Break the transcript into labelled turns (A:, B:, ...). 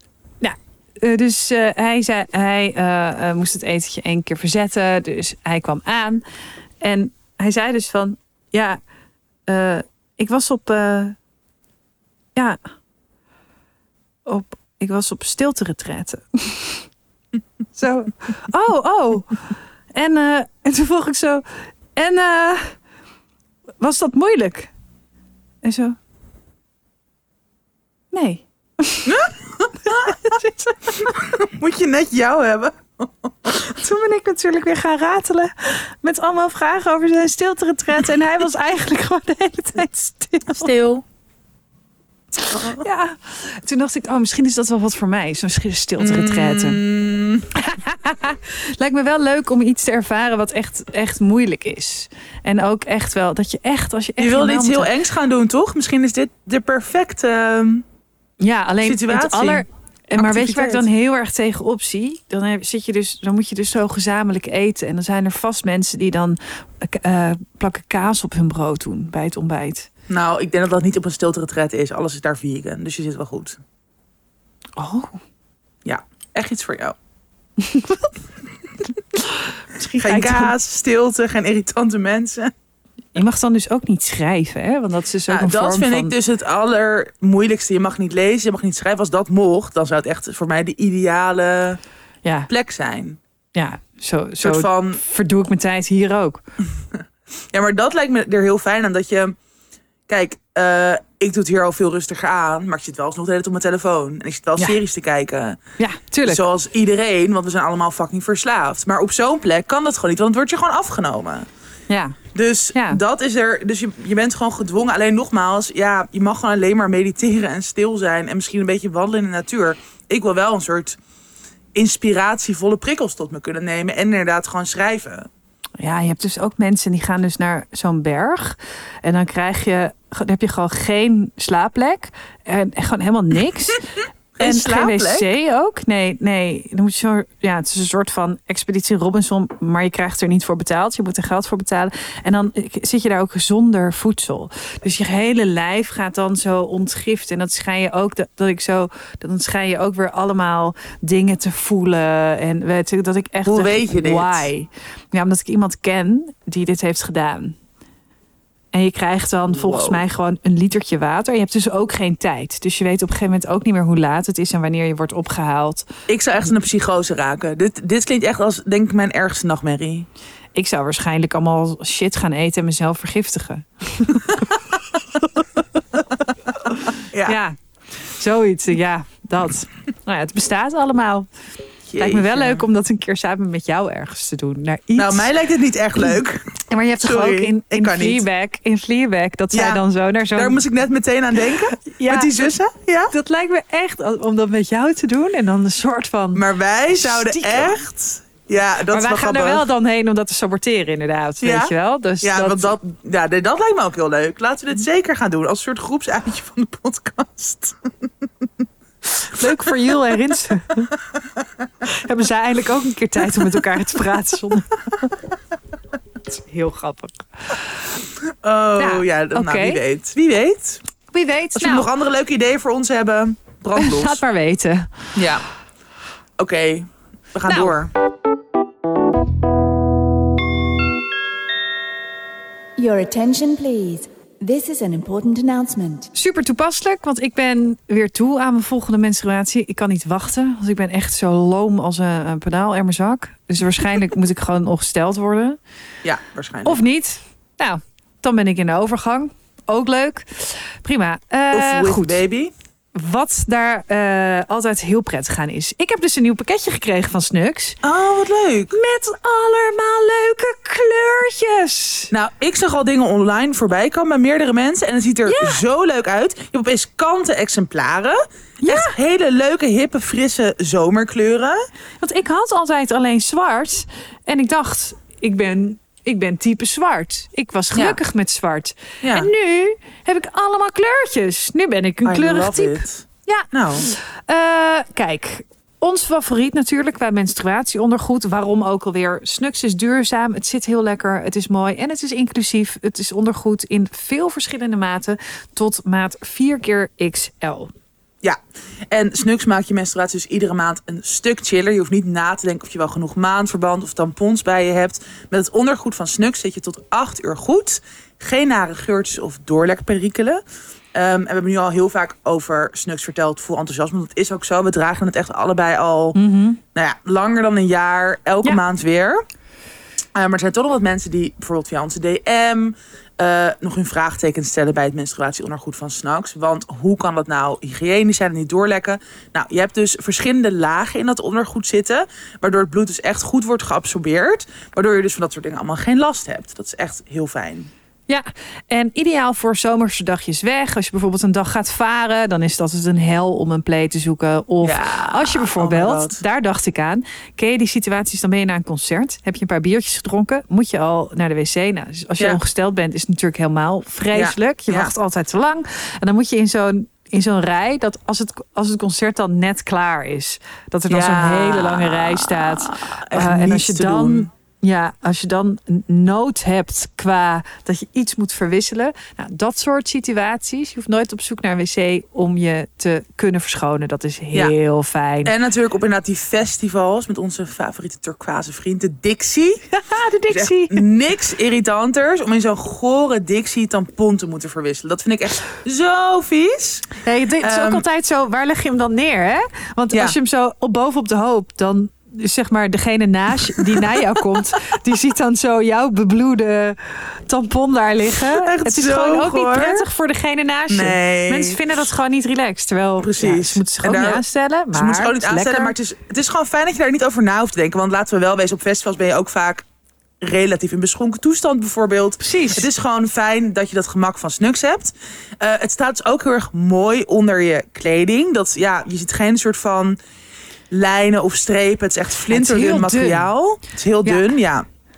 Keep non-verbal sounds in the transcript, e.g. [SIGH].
A: ja, eh, dus eh, hij, zei, hij moest het etentje één keer verzetten. Dus hij kwam aan. En hij zei dus van, ja, ik was op, ja, op, ik was op stilte [LAUGHS] zo, oh, oh. En, en toen vroeg ik zo, en was dat moeilijk? En zo, nee. [LAUGHS]
B: Moet je net jou hebben? [LAUGHS]
A: Toen ben ik natuurlijk weer gaan ratelen met allemaal vragen over zijn stilteretret. En hij was eigenlijk gewoon de hele tijd stil.
B: Stil.
A: Ja. Toen dacht ik, oh, misschien is dat wel wat voor mij. Zo'n stilteretret.
B: Mm, [LAUGHS]
A: Lijkt me wel leuk om iets te ervaren wat echt, echt moeilijk is. En ook echt wel, dat je echt, als je echt...
B: je wilde iets heel engs gaan doen, toch? Misschien is dit de perfecte... ehm,
A: Ja, alleen
B: situatie.
A: het aller... En maar weet je waar ik dan heel erg tegenop zie? Dan, zit je dus, dan moet je dus zo gezamenlijk eten. En dan zijn er vast mensen die dan eh, plakken kaas op hun brood doen bij het ontbijt.
B: Nou, ik denk dat dat niet op een stilte is. Alles is daar vegan, dus je zit wel goed.
A: Oh,
B: Echt iets voor jou. [LAUGHS]
A: misschien
B: Geen
A: dan-
B: kaas, stilte, geen irritante mensen.
A: Je mag dan dus ook niet schrijven, hè? Want dat is dus ook
B: Nou,
A: een
B: dat vind
A: van...
B: ik dus het allermoeilijkste. Je mag niet lezen, je mag niet schrijven. Als dat mocht, dan zou het echt voor mij de ideale
A: Ja,
B: plek zijn.
A: ja zo, zo
B: soort van
A: verdoe ik mijn tijd hier ook. [LAUGHS]
B: Ja, maar dat lijkt me er heel fijn aan. Dat je... Kijk, eh, ik doe het hier al veel rustiger aan. Maar ik zit wel eens nog de hele tijd op mijn telefoon. En ik zit wel
A: Ja.
B: series te kijken.
A: Ja, tuurlijk.
B: Zoals iedereen, want we zijn allemaal fucking verslaafd. Maar op zo'n plek kan dat gewoon niet, want het wordt je gewoon afgenomen.
A: Ja,
B: Dus
A: Ja.
B: dat is er. Dus je, je bent gewoon gedwongen. Alleen nogmaals, ja, je mag gewoon alleen maar mediteren en stil zijn. En misschien een beetje wandelen in de natuur. Ik wil wel een soort inspiratievolle prikkels tot me kunnen nemen. En inderdaad gewoon schrijven.
A: Ja, je hebt dus ook mensen die gaan dus naar zo'n berg. En dan krijg je, dan heb je gewoon geen slaapplek. En en gewoon helemaal niks. [LAUGHS] en
B: slaapplek?
A: geen wc ook. Nee, nee. Dan moet je zo, ja, het is een soort van expeditie Robinson. Maar je krijgt er niet voor betaald. Je moet er geld voor betalen. En dan zit je daar ook zonder voedsel. Dus je hele lijf gaat dan zo ontgift. En dat schijn je ook, dat, dat ik zo, dan schijn je ook weer allemaal dingen te voelen. En weet ik, dat ik echt.
B: Hoe
A: dacht,
B: weet je dit?
A: Why? Ja, omdat ik iemand ken die dit heeft gedaan. En je krijgt dan volgens
B: Wow.
A: mij gewoon een litertje water. Je hebt dus ook geen tijd. Dus je weet op een gegeven moment ook niet meer hoe laat het is en wanneer je wordt opgehaald.
B: Ik zou echt een psychose raken. Dit, dit klinkt echt als, denk ik, mijn ergste nachtmerrie.
A: Ik zou waarschijnlijk allemaal shit gaan eten en mezelf vergiftigen. [LAUGHS]
B: Ja,
A: Ja, zoiets. Ja, dat. Nou ja, het bestaat allemaal. Lijkt me wel
B: Jeetje.
A: leuk om dat een keer samen met jou ergens te doen. Naar iets.
B: Nou, mij lijkt het niet echt leuk.
A: Ja, [LAUGHS] maar je hebt toch ook in, in. Fleabag, in Fleabag, dat zij
B: Ja,
A: dan zo naar zo'n...
B: Daar moest ik net meteen aan denken. [LAUGHS]
A: ja,
B: Met die zussen. Ja.
A: Dat lijkt me echt om dat met jou te doen. En dan een soort van...
B: Maar wij zouden
A: Stiekem.
B: echt... Ja, dat
A: maar
B: is
A: wij gaan er wel dan heen om dat te saboteren inderdaad.
B: Ja?
A: Weet je wel? Dus
B: Ja,
A: dat,
B: want dat, ja, dat lijkt me ook heel leuk. Laten we dit zeker gaan doen. Als een soort groepsuitje van de podcast. [LAUGHS]
A: leuk voor Jul en Rinsen. [LAUGHS] Hebben zij eindelijk ook een keer tijd om met elkaar te praten zonder... [LAUGHS] dat is heel grappig.
B: Oh
A: Ja,
B: ja, nou, wie weet. Wie weet.
A: Wie weet.
B: Als jullie
A: nou,
B: nog andere leuke ideeën voor ons hebben, brand los. [LAUGHS]
A: laat maar weten.
B: Ja. Oké, we gaan
A: Nou.
B: door.
C: Your attention, please. This is an important announcement.
A: Super toepasselijk, want ik ben weer toe aan mijn volgende menstruatie. Ik kan niet wachten, want ik ben echt zo loom als een, een pedaal in mijn zak. Dus waarschijnlijk [LAUGHS] moet ik gewoon ongesteld worden.
B: Ja, waarschijnlijk.
A: Of niet. Nou, dan ben ik in de overgang. Ook leuk. Prima. Eh,
B: Of with
A: goed.
B: baby.
A: Wat daar eh, altijd heel prettig aan is. Ik heb dus een nieuw pakketje gekregen van Snux.
B: Oh, wat leuk.
A: Met allemaal leuke kleurtjes.
B: Nou, ik zag al dingen online voorbij komen bij meerdere mensen. En het ziet er zo leuk uit. Je hebt opeens kanten exemplaren. Echt hele leuke, hippe, frisse zomerkleuren.
A: Want ik had altijd alleen zwart. En ik dacht, ik ben, ik ben type zwart. Ik was gelukkig met zwart.
B: Ja.
A: En nu heb ik allemaal kleurtjes. Nu ben ik een
B: I
A: kleurig type.
B: it.
A: Ja.
B: Nou,
A: Eh, kijk, ons favoriet natuurlijk bij menstruatieondergoed. Waarom ook alweer? Snux is duurzaam, het zit heel lekker, het is mooi en het is inclusief. Het is ondergoed in veel verschillende maten tot maat 4 keer XL.
B: Ja. En Snux maakt je menstruatie dus iedere maand een stuk chiller. Je hoeft niet na te denken of je wel genoeg maandverband of tampons bij je hebt. Met het ondergoed van Snux zit je tot 8 uur goed. Geen nare geurtjes of doorlekperikelen. Ehm, en we hebben nu al heel vaak over Snux verteld. Vol enthousiasme. Dat is ook zo. We dragen het echt allebei al nou ja, langer dan een jaar. Elke
A: Ja.
B: maand weer. Eh, maar er zijn toch nog wat mensen die bijvoorbeeld via onze DM eh, nog hun vraagteken stellen bij het menstruatieondergoed van Snacks. Want hoe kan dat nou hygiënisch zijn en niet doorlekken? Nou, je hebt dus verschillende lagen in dat ondergoed zitten. Waardoor het bloed dus echt goed wordt geabsorbeerd. Waardoor je dus van dat soort dingen allemaal geen last hebt. Dat is echt heel fijn.
A: Ja, en ideaal voor zomerse dagjes weg. Als je bijvoorbeeld een dag gaat varen, dan is dat het een hel om een play te zoeken. Of
B: Ja,
A: als je bijvoorbeeld, daar dacht ik aan, ken je die situaties, dan ben je naar een concert, heb je een paar biertjes gedronken, moet je al naar de wc. Nou, dus als je
B: Ja.
A: ongesteld bent, is het natuurlijk helemaal vreselijk. Je wacht altijd te lang. En dan moet je in zo'n in zo'n rij, dat als het, als het concert dan net klaar is, dat er dan
B: Ja.
A: zo'n hele lange rij staat. Eh, en als je dan
B: doen.
A: Ja, als je dan nood hebt qua dat je iets moet verwisselen. Nou, dat soort situaties. Je hoeft nooit op zoek naar een wc om je te kunnen verschonen. Dat is heel fijn.
B: En natuurlijk op inderdaad die festivals met onze favoriete turquoise vriend, de Dixie. [LAUGHS]
A: De Dixie.
B: niks irritanters om in zo'n gore Dixie tampon te moeten verwisselen. Dat vind ik echt zo vies.
A: Nee, het is ook
B: Ehm,
A: altijd zo, waar leg je hem dan neer? Hè? Want
B: Ja.
A: als je hem zo op boven op de hoop, dan zeg maar degene naast die naar jou komt, die ziet dan zo jouw bebloede tampon daar liggen.
B: Echt
A: het is gewoon ook niet prettig voor degene naast je.
B: Nee.
A: Mensen vinden dat gewoon niet relaxed. Terwijl
B: Precies.
A: ja, ze moeten zich
B: En
A: ook niet aanstellen. Maar
B: Ze moeten gewoon niet
A: het is
B: aanstellen,
A: lekker.
B: maar het is, het is gewoon fijn dat je daar niet over na hoeft te denken. Want laten we wel wezen, op festivals ben je ook vaak relatief in beschonken toestand bijvoorbeeld.
A: Precies.
B: Het is gewoon fijn dat je dat gemak van Snux hebt. Eh, het staat dus ook heel erg mooi onder je kleding. Dat, ja, je ziet geen soort van lijnen of strepen. Het is echt flinterdun
A: dun.
B: materiaal. Het is heel dun, ja.